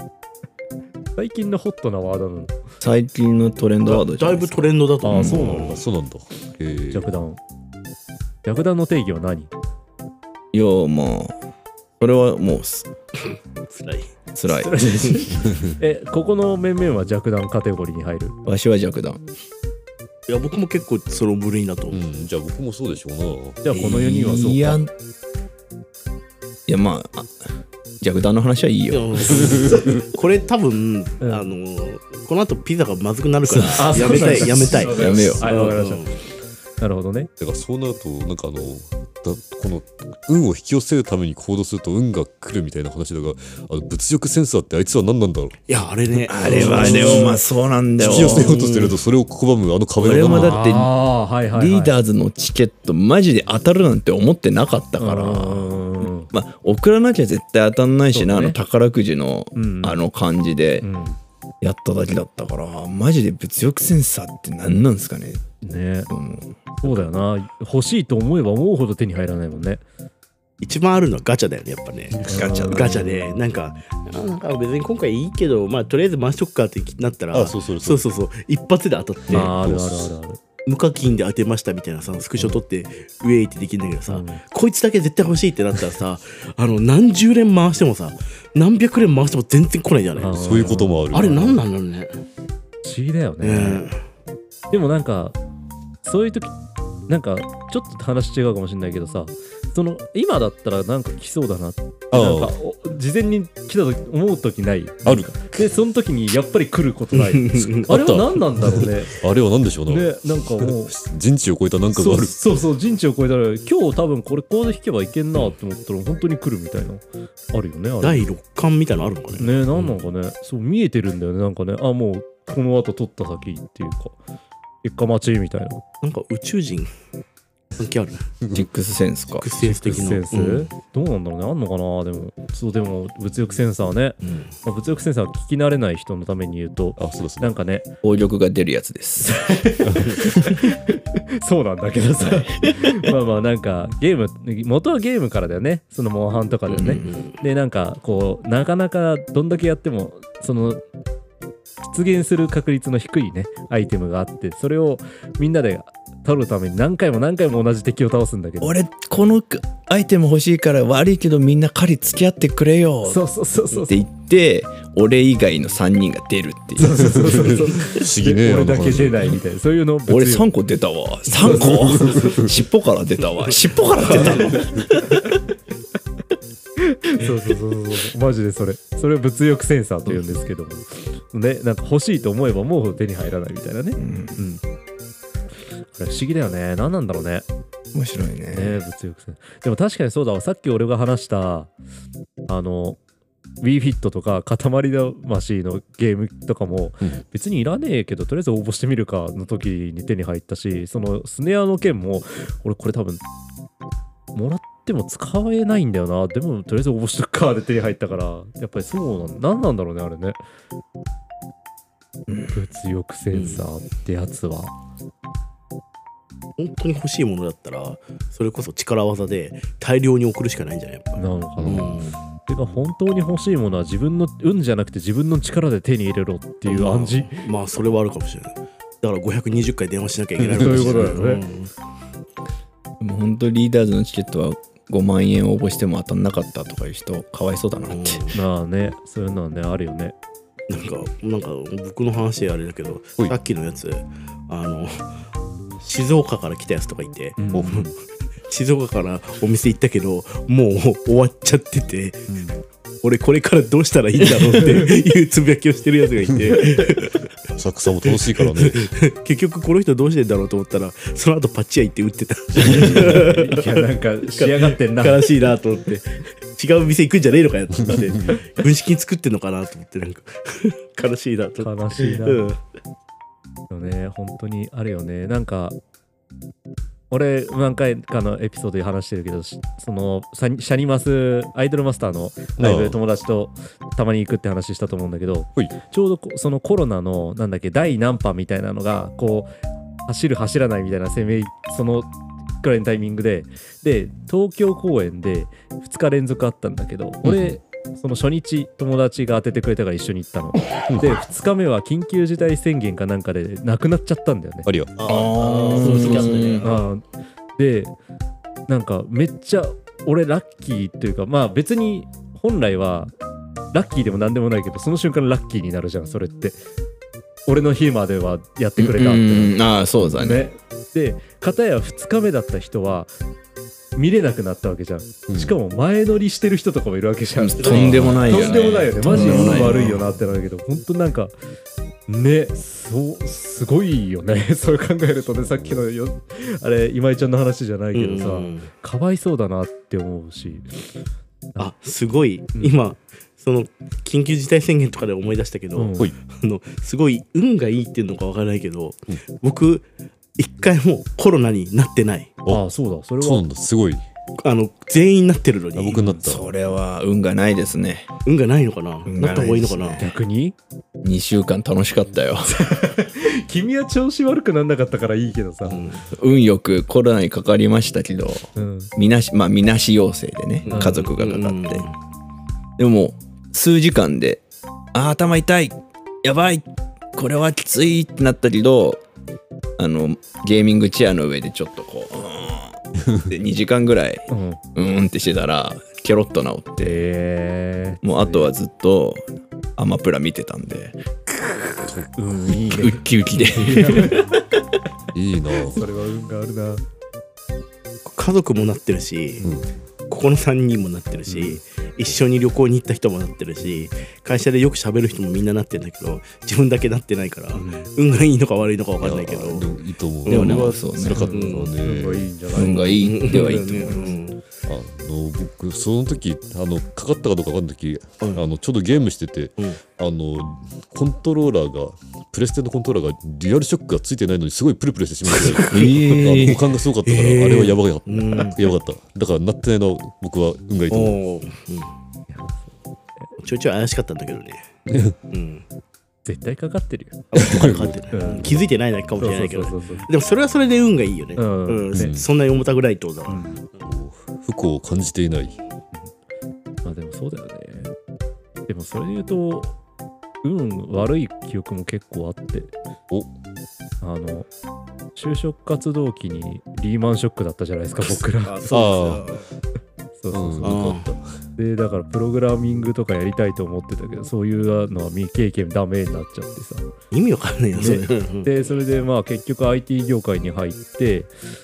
最近のホットなワードなの最近のトレンドワーうドん、じゃなだいいでぶすかトレンドだと思あうそうなのそうなんだ。へー弱弾弱弾の定義は何いやまあそれはもうす辛い 辛いえここの面々は弱弾カテゴリーに入るわしは弱弾いや僕も結構その部類だとう思う、ん、じゃあ僕もそうでしょうじゃあこの4人はそうかいやいやまああ弱弾の話はいいよいやこれ多分、うんあのこの後ピザがまずくなるからあやめたそうなんだいやめたいやめよはいわかりましたうんなるほどねな。だからそうなると、なんかあの、だこの運を引き寄せるために行動すると運が来るみたいな話だが、あの物欲センサーってあいつは何なんだろういやあれねあれはでもまあそうなんだよ引き寄せようとしてるとそれを拒むあの壁俺のも中だってああはいはい、はい、リーダーズのチケットマジで当たるなんて思ってなかったからうんまあ送らなきゃ絶対当たんないしな、そうあねの宝くじの、うんあの感じでうんやっただけだったから、マジで物欲センサーって何なんですかね、ねうんそうだよな欲しいと思えば思うほど手に入らないもんね一番あるのはガチャだよねやっぱねガチャだガチャでなんかあなんか別に今回いいけどまあとりあえず回しとくかってなったらあそうそれそそうれそうそう一発で当たってあああるあるあるある無課金で当てましたみたいなさスクショ取ってウェイってできるんだけどさ、うんこいつだけ絶対欲しいってなったらさあの何十連回してもさ何百連回しても全然来ないじゃないああーそういうこともある。れ何なんだろうね不思議だよね、ねでもなんかそういう時なんかちょっと話違うかもしれないけどさその今だったらなんか来そうだなってあなんかあお事前に来たとき思う時ないあるでその時にやっぱり来ることないあれは何なんだろうねあれは何でしょうな、ねなんかもう人知を超えた何かがそあうるそうそう陣地を超えたら今日多分これコード弾けばいけんなって思ったら本当に来るみたいなあるよねあれ第6巻みたいなのあるのかねねなんなんかね、そう見えてるんだよねなんかねあもうこの後取った先っていうか結果待ちみたいななんか宇宙人関係あるジックスセンスかクセンス的なセンス、うんどうなんだろうねあんのかなでもそうでも物欲センサーね、うんまあ物欲センサー聞き慣れない人のために言うとあそうですなねんかね暴力が出るやつですそうなんだけどさ まあまあなんかゲーム元はゲームからだよねそのモンハンとかだよね、うんでなんかこうなかなかどんだけやってもその出現する確率の低いねアイテムがあってそれをみんなで取るために何回も何回も同じ敵を倒すんだけ ど俺このアイテム欲しいから悪いけどみんな狩り付き合ってくれよそうそうそうそうっそてう言って俺以外の3人が出るっていうそうそうそうそう不思議ねで俺だけ出いないみたいなそういうのを俺物欲3個出たわ3個尻尾から出たわ尻尾から出たわそうそうそうそうマジでそれそれを物欲センサーと言うんですけどもねなんか欲しいと思えばもう手に入らないみたいなねうんうんこれ不思議だよね何なんだろうね面白いねね物欲性でも確かにそうだわさっき俺が話したあの WeFit とか塊魂のゲームとかも、うん別にいらねえけどとりあえず応募してみるかの時に手に入ったしそのスネアの件も俺これ多分もらっても使えないんだよなでもとりあえず応募しとくかで手に入ったからやっぱりそうなん何なんだろうねあれねうん物欲センサーってやつは、本当に欲しいものだったらそれこそ力技で大量に送るしかないんじゃないやっぱなのかな、うんてか本当に欲しいものは自分の運じゃなくて自分の力で手に入れろっていう暗示まあそれはあるかもしれないだから520回電話しなきゃいけないのかもしれなそういうことだうんもう本当リーダーズのチケットは5万円応募しても当たんなかったとかいう人かわいそうだなってまあねそういうのはねあるよねなんかなんか僕の話であれだけどほいさっきのやつあの静岡から来たやつとかいてうんお 静岡からお店行ったけどもう終わっちゃってて俺これからどうしたらいいんだろうっていうつぶやきをしてるやつがいて作さも楽しいからね結局この人どうしてんだろうと思ったらその後パチ屋行って売ってた いやなんか仕上がってんな悲しいなと思って違う店行くんじゃねえのかよってって軍資金作ってんのかなと思ってなんか 悲しいなと思って。悲しいな、うんね本当にあるよねなんか俺何回かのエピソードで話してるけどしそのサニシャニマスアイドルマスターのライブああで友達とたまに行くって話したと思うんだけどほいちょうどこそのコロナのなんだっけ第何波みたいなのがこう走る走らないみたいな攻めそのくらいのタイミングでで東京公演で2日連続あったんだけど俺、その初日友達が当ててくれたから一緒に行ったので2日目は緊急事態宣言かなんかでなくなっちゃったんだよねありゃあーそういう時あったねあーでなんかめっちゃ俺ラッキーというかまあ別に本来はラッキーでも何でもないけどその瞬間ラッキーになるじゃんそれって俺の日まではやってくれたってうんああそうだねねで片や2日目だった人は見れなくなったわけじゃん、しかも前乗りしてる人とかもいるわけじゃん、とんでもないよねとんでもないよねマジでとんでも運ない悪いよなってなるけど本当なんかねそうすごいよね そう考えるとねさっきのよあれ今井ちゃんの話じゃないけどさ、うんかわいそうだなって思うしあすごい、うん今その緊急事態宣言とかで思い出したけど、うんほいあのすごい運がいいっていうのかわからないけど、うん僕一回もコロナになってないああそうだそれそうはなんだすごいあの全員なってるのあに僕になったそれは運がないですね運がないのかな運ながったないですね方がいいのかな逆に2週間楽しかったよ君は調子悪くなんなかったからいいけどさ、うん運よくコロナにかかりましたけどうんみなしまあみなし陽性でねうん家族がかかって、うんでも数時間であー頭痛いやばいこれはきついってなったけどあのゲーミングチェアの上でちょっとこううーん で2時間ぐらいうん、うーんってしてたらケロッと治ってえもうあとはずっとアマプラ見てたんでー、うんいいねウッ キウキでいいなそれは運があるな。家家族もなってるし、ここの3人もなってるし、一緒に旅行に行った人もなってるし会社でよく喋る人もみんななってんだけど自分だけなってないから、運がいいのか悪いのか分かんないけどやでもいいと思う。でもね俺はそうね辛かったから運がいね。いんじゃない運がいいってはいいと思ううんあの僕その時あのかかったかどうかわかんない時、あのちょうどゲームしてて、んあのコントローラーがプレステのコントローラーがリアルショックがついてないのにすごいプルプルしてしまって、あの股間がすごかったから、えーあれはやばかった、うんやばかった。だからなってないのは僕は運がいいと思う。おーうんちょいちょい怪しかったんだけどね、うん、絶対かかってるよ。分かってないうん気づいてないだけかもしそうれなそういけそどうそうそう。でもそれはそれで運がいいよね、うんうんねそんなに重たくないってことだから、不幸を感じていない。まあでもそうだよね。でもそれで言うと、運悪い記憶も結構あって、おあの、就職活動期にリーマンショックだったじゃないですか、僕ら。あそうそうそううん、そうなんかあっで、だからプログラミングとかやりたいと思ってたけど、そういうのは未経験ダメになっちゃってさ。意味わかんないよそれ、ねうんでそれでまあ結局 IT 業界に入って